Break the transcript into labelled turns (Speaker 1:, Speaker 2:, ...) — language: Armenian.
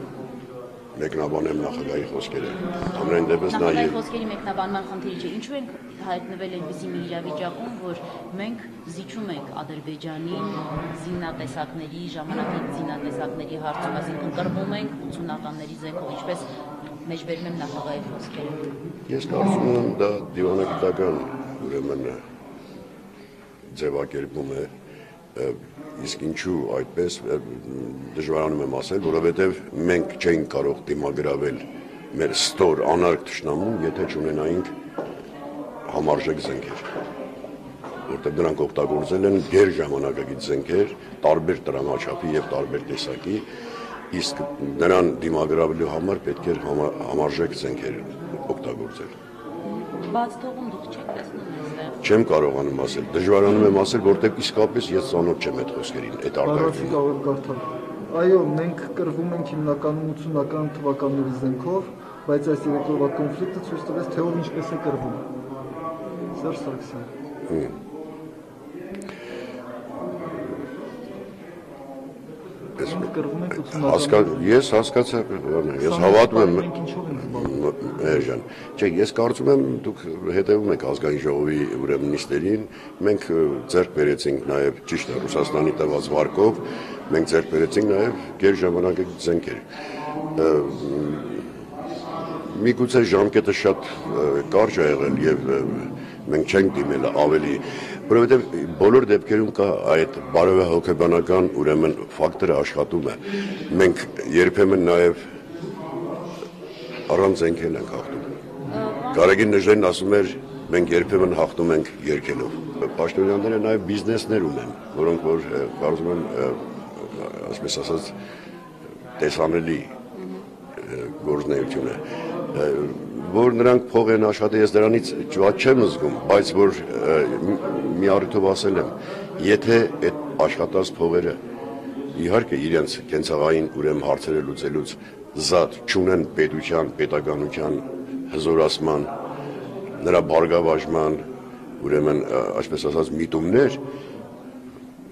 Speaker 1: մեկնաբանեմ նախագահի խոսքերը։ Ամեն դեպս նա
Speaker 2: Նախագահի խոսքերի մեկնաբանման խնդիրը չէ։ Ինչու ենք հայտնվել այնպիսի մի իրավիճակում, որ մենք զիջում ենք Ադրբեջանին զինատեսակների, ժամանակի զինատեսակների հարցում, այսինքն կռվում ենք 80-ականների զենքով, ինչպես մեջբերում եմ նախագահի խոսքերը։
Speaker 1: Ես կարծում եմ դա դիվանագիտական ուրեմն ձևակերպում է իսկ ինչու այդպես դժվարանում եմ ասել, որովհետև մենք չենք կարող դիմագրավել մեր ստոր անարգ ճշնամուն, եթե չունենայինք համարժեք զենքեր որտեղ դրանք օգտագործել են ģեր ժամանակակից զենքեր, տարբեր տրամաչափի եւ տարբեր տեսակի, իսկ նրան դիմագրավելու համար պետք էր համարժեք զենքեր օգտագործել։
Speaker 2: Բաց թողում դուք չեք տեսնում այստեղ։
Speaker 1: Չեմ կարողանում ասել, դժվարանում եմ ասել, որտեղ իսկապես ես ծանոթ չեմ այդ խոսքերին, այդ
Speaker 3: արտահայտությունը։ կարող կարդալ։ Այո, մենք կրվում ենք հիմնականում 80-ական թվականների զենքով, բայց այս երեկոյա կոնֆլիկտը ցույց տվեց, թե ով ինչպես է կրվում։ Սերժ Սարգսյան։ կրվում եք 80-ական։
Speaker 1: Ես հասկացա, ես հավատում եմ Էժան։ Չէ, ես կարծում եմ դուք հետևում եք ազգային ժողովի ուրեմն նիստերին, մենք ձեռք բերեցինք նաև ճիշտ է Ռուսաստանի տված վարկով, մենք ձեռք բերեցինք նաև գեր ժամանակակից զենքեր միգուցե ժամկետը շատ կարճ է եղել եւ մենք չենք դիմել ավելի որովհետեւ բոլոր դեպքերում կա այդ բարոյահոգեբանական ուրեմն ֆակտորը աշխատում է մենք երբեմն նաեւ առանց զենքել ենք հաղթում Կարագին Նժդեն ասում էր մենք երբեմն հաղթում ենք երկելով Պաշտոնյաները նաեւ բիզնեսներ ունեն որոնք որ կարծում եմ ասես ասած տեսանելի գործնեություն է որ նրանք փող են աշխատել, ես դրանից ջուատ չեմ զգում, բայց որ մի առիթով ասել եմ, եթե այդ աշխատած փողերը իհարկե իրենց կենցաղային ուրեմ հարցերը լուծելուց զատ ճունեն պետության, պետականության հզորացման, նրա բարգավաճման, ուրեմն այսպես ասած միտումներ